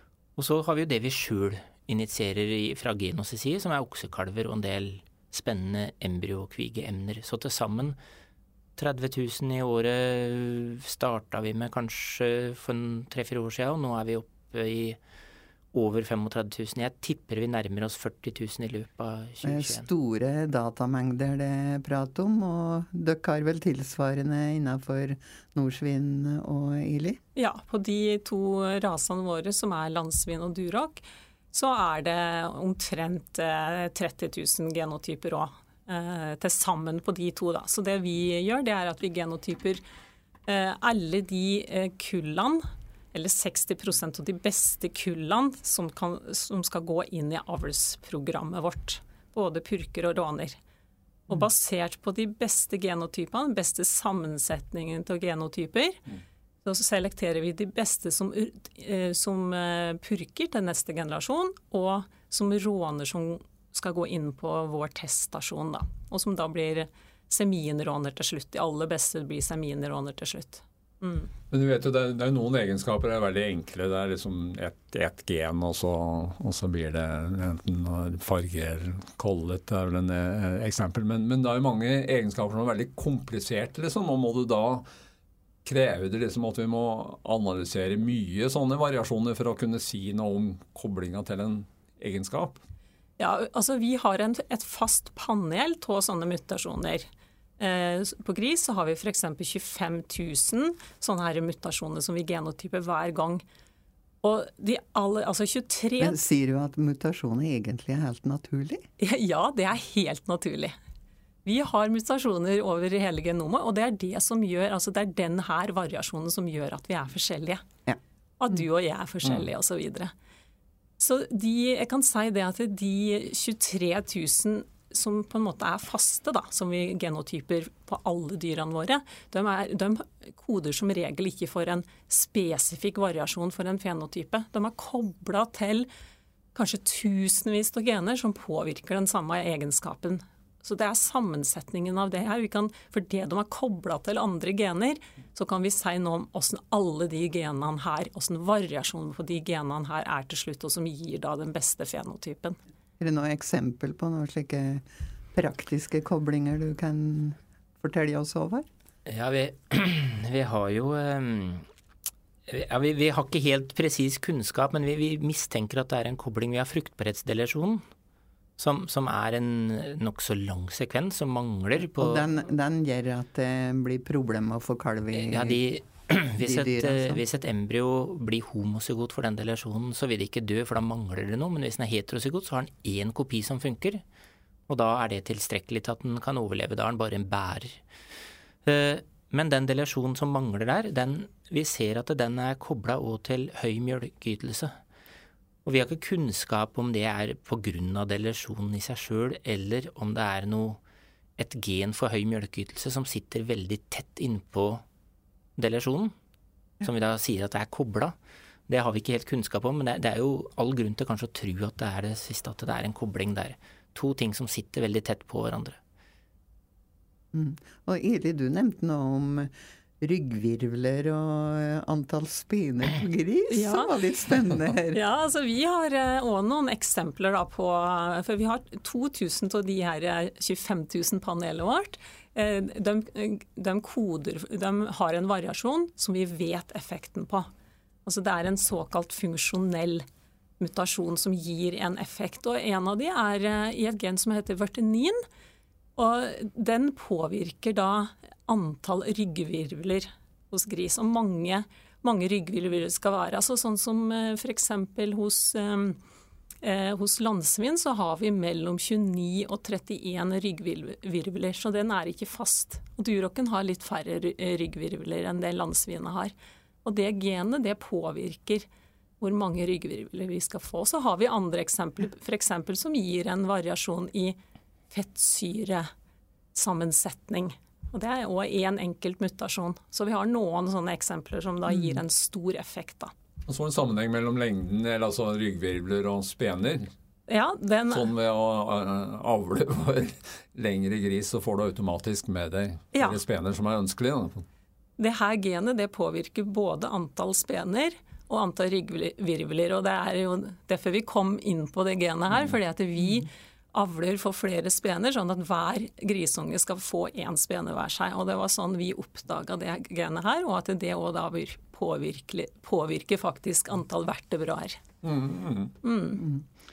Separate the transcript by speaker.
Speaker 1: Og så har vi jo det vi sjøl initierer fra Genos side, som er oksekalver og en del spennende embryo- og kvigeemner. Så til sammen 30 000 i året starta vi med kanskje for tre-fire år siden, og nå er vi oppe i over 35 000. Jeg tipper vi nærmer oss 40 000 i løpet av
Speaker 2: Det er
Speaker 1: 2021.
Speaker 2: store datamengder det er prat om, og dere har vel tilsvarende innenfor nordsvin og Ili?
Speaker 3: Ja, på de to rasene våre, som er landsvin og durak, så er det omtrent eh, 30 000 genotyper òg. Eh, til sammen på de to, da. Så det vi gjør, det er at vi genotyper eh, alle de eh, kullene, eller 60% av de beste kullene som, kan, som skal gå inn i avlsprogrammet vårt. Både purker og råner. Og basert på de beste genotypene, den beste sammensetningen av genotyper, så selekterer vi de beste som, som purker til neste generasjon, og som råner som skal gå inn på vår teststasjon, da. Og som da blir seminråner til slutt. De aller beste blir seminråner til slutt. Mm.
Speaker 4: Men du vet jo, det er, det er noen egenskaper det er veldig enkle. Det er liksom ett et gen, og så, og så blir det enten farger kollet, er vel en eh, eksempel. Men, men det er jo mange egenskaper som er veldig kompliserte, liksom. Og må du da kreve det liksom at vi må analysere mye sånne variasjoner for å kunne si noe om koblinga til en egenskap?
Speaker 3: Ja, altså Vi har en, et fast panel av sånne mutasjoner. Eh, på gris så har vi f.eks. 25 000 sånne her mutasjoner som vi genotyper hver gang. Og de alle, altså 23
Speaker 2: Men sier du at mutasjoner egentlig er helt naturlig?
Speaker 3: Ja, det er helt naturlig. Vi har mutasjoner over hele genomet, og det er det som gjør, altså det er den her variasjonen som gjør at vi er forskjellige.
Speaker 2: Ja.
Speaker 3: At du og jeg er forskjellige, osv. Så, de, jeg kan si det at de 23 000 som på en måte er faste, da, som vi genotyper på alle dyrene våre, de, er, de koder som regel ikke for en spesifikk variasjon for en fenotype. De er kobla til kanskje tusenvis av gener som påvirker den samme egenskapen så det er sammensetningen av det her. Kan, for det de har kobla til andre gener, så kan vi si noe om hvordan alle de genene her, hvordan variasjonen på de genene her er til slutt, og som gir da den beste fenotypen.
Speaker 2: Er det noe eksempel på noen slike praktiske koblinger du kan fortelle oss over?
Speaker 1: Ja, vi, vi har jo um, ja, vi, vi, har ikke helt presis kunnskap, men vi, vi, mistenker at det er en kobling. via har fruktbarhetsdelasjonen som, som er en nokså lang sekvens som mangler på
Speaker 2: Og den, den gjør at det blir problemer få kalv i
Speaker 1: ja, de, hvis, et, dyr, altså. hvis et embryo blir homozygot for den delasjonen, så vil det ikke dø, for da mangler det noe. Men hvis den er heterozygot, så har den én kopi som funker. Og da er det tilstrekkelig til at den kan overleve. Da er den bare en bærer. Eh, men den delasjonen som mangler der, den, vi ser at den er kobla òg til høy mjølkeytelse. Og vi har ikke kunnskap om det er pga. delasjonen i seg sjøl, eller om det er noe, et gen for høy mjølkeytelse som sitter veldig tett innpå delasjonen, som vi da sier at det er kobla. Det har vi ikke helt kunnskap om, men det, er jo all grunn til kanskje å tro at det er det siste, at det er en kobling der. To ting som sitter veldig tett på hverandre.
Speaker 2: Mm. Og Eli, du nevnte noe om ryggvirvler og eh, antall spiner på gris. Ja. som var litt spennende her.
Speaker 3: Ja, altså Vi har òg eh, noen eksempler da på For vi har 2000 av de her 25 eh, 000 panelet vårt. De, de, koder, de har en variasjon som vi vet effekten på. Altså Det er en såkalt funksjonell mutasjon som gir en effekt. og En av de er i et gen som heter vertenin. Og den påvirker da antall ryggvirvler hos gris. Og mange, mange ryggvirvler skal være. Altså sånn som eh, f.eks. hos, eh, eh, hos landsvin så har vi mellom 29 og 31 ryggvirvler, så den er ikke fast. Og Durocken har litt færre ryggvirvler enn det landsvinet har. Og det genet det påvirker hvor mange ryggvirvler vi skal få. Så har vi andre eksempler, f.eks. som gir en variasjon i fettsyresammensetning. Og Det er òg én en enkelt mutasjon. Så vi har noen sånne eksempler som da gir en stor effekt. da.
Speaker 4: Og så en sammenheng mellom lengden, eller altså ryggvirvler og spener.
Speaker 3: Ja, den...
Speaker 4: Sånn ved å avle for lengre gris, så får du automatisk med deg ja. spener som er ønskelige.
Speaker 3: Det her genet det påvirker både antall spener og antall ryggvirvler. og Det er jo derfor vi kom inn på det genet her. fordi at vi avler for flere spener, sånn at hver grisunge skal få én spene hver seg. Og Det var sånn vi oppdaga det genet her, og at det òg da vil påvirke, påvirke, faktisk antall vertebraer. Mm, mm.
Speaker 2: Mm.